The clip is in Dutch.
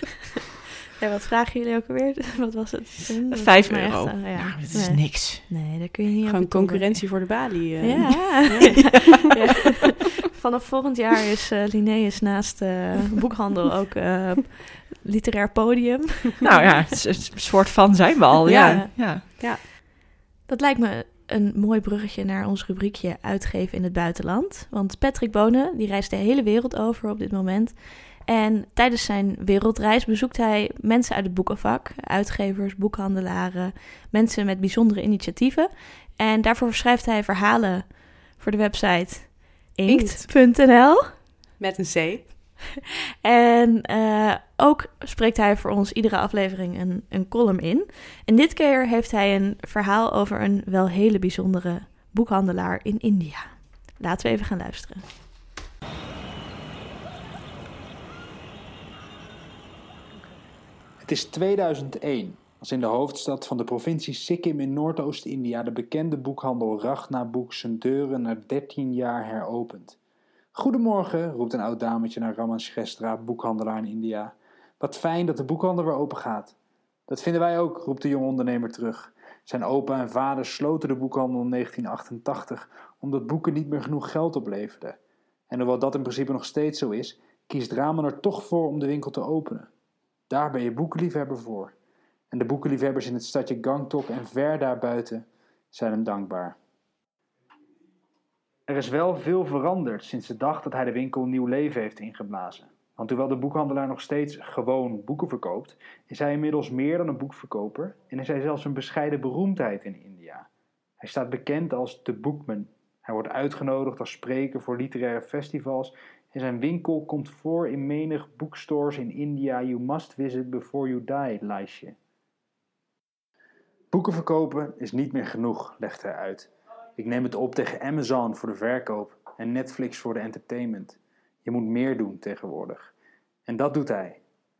Ja, wat vragen jullie ook alweer? Wat was het? Vijf echt, euro. eh, ja. Nou, dat is nee. niks. Nee, daar kun je niet Gewoon concurrentie voor de balie. eh. Ja. Ja. Vanaf volgend jaar is eh Linnaeus naast eh boekhandel ook eh, literair podium. Nou ja, een soort van zijn we al. Ja, Ja. ja. Dat lijkt me een mooi bruggetje naar ons rubriekje uitgeven in het buitenland. Want Patrick Bonen die reist de hele wereld over op dit moment. En tijdens zijn wereldreis bezoekt hij mensen uit het boekenvak, uitgevers, boekhandelaren, mensen met bijzondere initiatieven. En daarvoor schrijft hij verhalen voor de website inkt.nl. Met een C. En eh, ook spreekt hij voor ons iedere aflevering een, een column in. En dit keer heeft hij een verhaal over een wel hele bijzondere boekhandelaar in India. Laten we even gaan luisteren. Het is 2001 als in de hoofdstad van de provincie Sikkim in Noordoost-India de bekende boekhandel Rachna Boek zijn deuren na 13 jaar heropent. Goedemorgen, roept een oud dametje naar Raman boekhandelaar in India. Wat fijn dat de boekhandel weer open gaat. Dat vinden wij ook, roept de jonge ondernemer terug. Zijn opa en vader sloten de boekhandel in 1988 omdat boeken niet meer genoeg geld opleverden. En hoewel dat in principe nog steeds zo is, kiest Raman er toch voor om de winkel te openen. Daar ben je boekenliefhebber voor. En de boekenliefhebbers in het stadje Gangtok en ver daarbuiten zijn hem dankbaar. Er is wel veel veranderd sinds de dag dat hij de winkel nieuw leven heeft ingeblazen. Want hoewel de boekhandelaar nog steeds gewoon boeken verkoopt, is hij inmiddels meer dan een boekverkoper en is hij zelfs een bescheiden beroemdheid in India. Hij staat bekend als de Boekman. Hij wordt uitgenodigd als spreker voor literaire festivals en zijn winkel komt voor in menig bookstores in India you must visit before you die lijstje. Boeken verkopen is niet meer genoeg, legt hij uit. Ik neem het op tegen Amazon voor de verkoop en Netflix voor de entertainment. Je moet meer doen tegenwoordig. En dat doet hij.